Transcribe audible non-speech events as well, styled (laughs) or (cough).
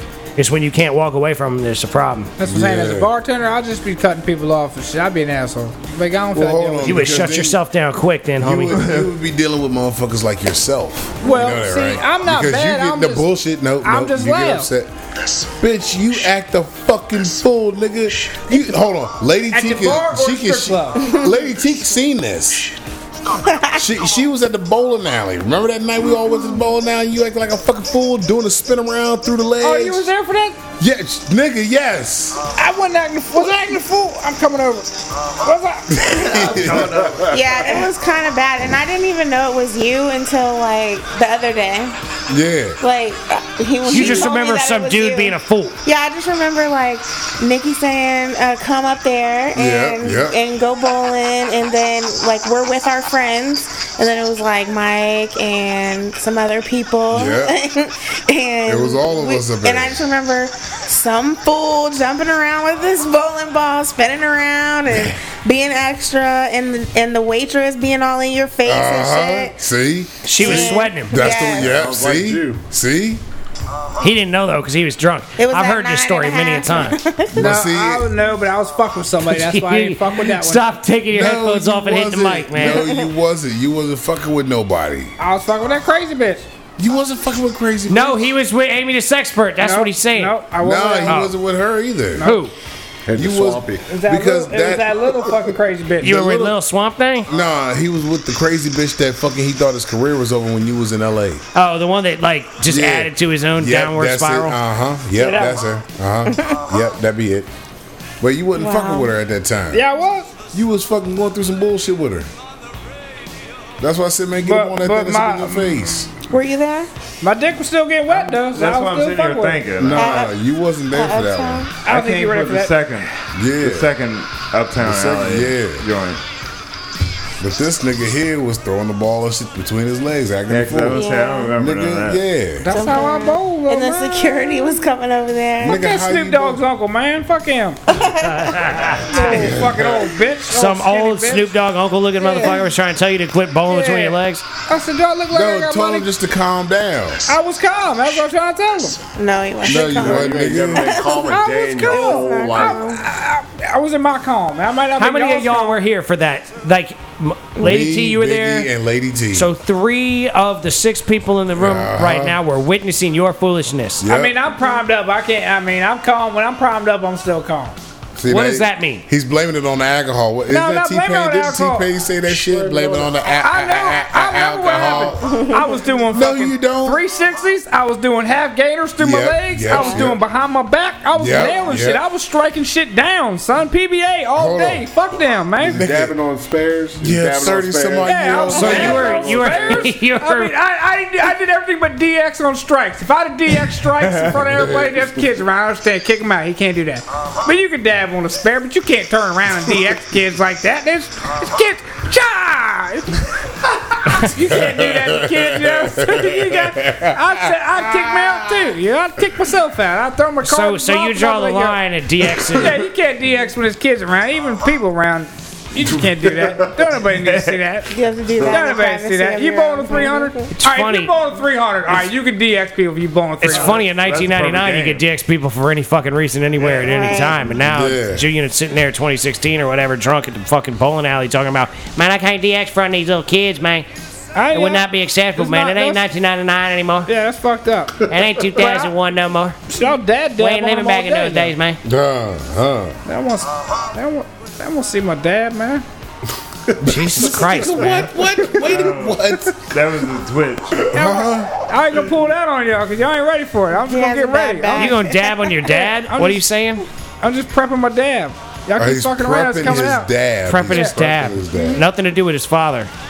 It's when you can't walk away from them, there's a problem. That's what I'm saying. As Yeah. a bartender, I'll just be cutting people off and shit. I'd be an asshole. Like, I don't feel Well, like hold dealing on. with You would Because shut then- yourself down quick then, you homie. would, you would be dealing with motherfuckers like yourself. Well, you know that, see, right? I'm not because bad, you get I'm the just- bullshit. No, I'm no, just you loud. get upset. Bitch, you act the fucking fool, nigga. You hold on, Lady At T. the can- bar or she can- strip club? Lady T. seen this. She, she was at the bowling alley. Remember that night we all went to the bowling alley? You acting like a fucking fool, doing a spin around through the legs. Oh, you was there for that? Yes, nigga, yes. I wasn't acting. Was I acting a fool? I'm coming over. Was I? Yeah, it was kind of bad, and I didn't even know it was you until like the other day. Yeah. Like he when You he just told me remember that it some was dude you. being a fool. Yeah, I just remember like Nikki saying, uh, "Come up there and Yeah, yeah. and go bowling," and then like we're with our friends, and then it was like Mike and some other people. Yeah. (laughs) and It was all of us up And there. I just remember some fool jumping around with this bowling ball, spinning around and (laughs) being extra, and the, and the waitress being all in your face Uh and huh. shit. See, She was Yeah. sweating him. that's Yes. the yeah. Sounds like See, you. see. He didn't know though because he was drunk. It was I've at heard this nine story and a many a half. time. But No, see, I would know, but I was fucking with somebody. That's why I (laughs) didn't fuck with that one. Stop taking your No, headphones you off and hitting the wasn't. mic, man. No, you wasn't. You wasn't fucking with nobody. I was fucking with that crazy bitch. You wasn't fucking with crazy. No, he was with Amy the Sexpert. That's No, what he's saying. No, I No, wasn't. he Oh. wasn't with her either. Who? Head You to was- swampy. It was that Because little, it was that- that little fucking crazy bitch. You were with little- Lil Swamp Thing? Nah, he was with the crazy bitch that fucking he thought his career was over when you was in L.A. Oh, the one that like just Yeah. added to his own downward that's spiral. it. Uh huh. Yep, that that's her. Uh huh. yep, that be it. But you wasn't fucking with her at that time. yeah, I was. You was fucking going through some bullshit with her. That's why I said, man, get But- him on that but thing that's up in my- your face. Were you there? My dick was still getting wet though, so That's I was what I'm still sitting here fucking with it. thinking. No, Uh, you wasn't there uh, for that uptown? one. I I don't think came you were for ready for the that. second, Yeah. the second Uptown second, Alley yeah. joint. But this nigga here was throwing the ball and shit between his legs, acting Yeah, a 'cause I fool. was saying, I don't remember none of Nigga, that. yeah. That's how I bowl. though, And the man. security was coming over there. Fuck Nigga, that how Snoop you Dogg's bowl? uncle, man. Fuck (laughs) him. Old fucking old bitch. Some Oh, skinny old bitch. Snoop Dogg uncle looking motherfucker was trying to tell you to quit bowling between Yeah. your legs. I said, do I look like I No, got told money? him just to calm down. I was calm. That's what I was trying to tell him. No, he wasn't. No, you coming. wasn't, nigga. (laughs) Calm I a day was in your cool. whole life. I, I was in my calm. I might not How be many of y'all's y'all calm. were here for that? Like, m- Lady Me, T, you were Biggie, there. And Lady T. So three of the six people in the room Uh-huh. right now were witnessing your foolishness. Yep. I mean, I'm primed up. I can't. I mean, I'm calm. When I'm primed up, I'm still calm. See, What does that mean? He's blaming it on the alcohol. What- Is No, that not T blaming it on Pain? the Didn't T alcohol. Pain say that shit? Blame it on the a- I know. I a- a- remember what alcohol. happened. I was doing No, fucking you don't. 360s. I was doing half gaiters through my Yep, legs. yep, I was yep. doing behind my back. I was Yep, nailing yep. shit. I was striking shit down, son. PBA all Hold day. on. Fuck them, man. Nigga. Dabbing on spares. Yeah, dabbing on 30 spares. somebody Yeah, I was So you mad. were- I was you were- (laughs) embarrassed. you I were- mean, I, I, did, I did everything but DX on strikes. If I did DX strikes in front of everybody, there's kids around. I understand. Kick him out. He can't do that. But you can dab on a spare, but you can't turn around and DX kids like that. There's, there's kids. Cha! (laughs) you can't do that to kids. You know? (laughs) you got, I'd, say, I'd kick me out too. You know, I'd kick myself out. I'd throw my So, car. so you draw the line at Yeah, (laughs) DX. you can't DX when there's kids around. Even people around, you just can't do that. Don't nobody need to see that. You have to do that. Don't in the nobody see privacy that. of You your bowling own a 300? It's all right, funny. you bowling a 300. All right, you can DX people if you bowling a 300. It's funny in That's a perfect 1999 you could DX people for any fucking reason anywhere at any Right. time, and now Yeah. Julian's sitting there 2016 or whatever, drunk at the fucking bowling alley, talking about man, I can't DX for these little kids, man. I, It would not be acceptable, It's man. not- it ain't that's- 1999 anymore. Yeah, that's fucked (laughs) up. It (laughs) ain't 2001 no more. Y'all dad dad. We ain't living back in those days, man. Duh, huh. That wants, that wants, that wants to see my dad, man. Jesus Christ, man. What? What? Wait, what? That was the Twitch. Huh? I ain't gonna pull that on y'all because y'all ain't ready for it. I'm just Yeah, gonna it's get a bad ready. back. I'm, You gonna dab on your dad? I'm what are just- you saying? I'm just prepping my dab. Y'all Oh, keep he's fucking around. It's prepping his coming out. dab. Prepping He's his dab. prepping his dab. Nothing to do with his father.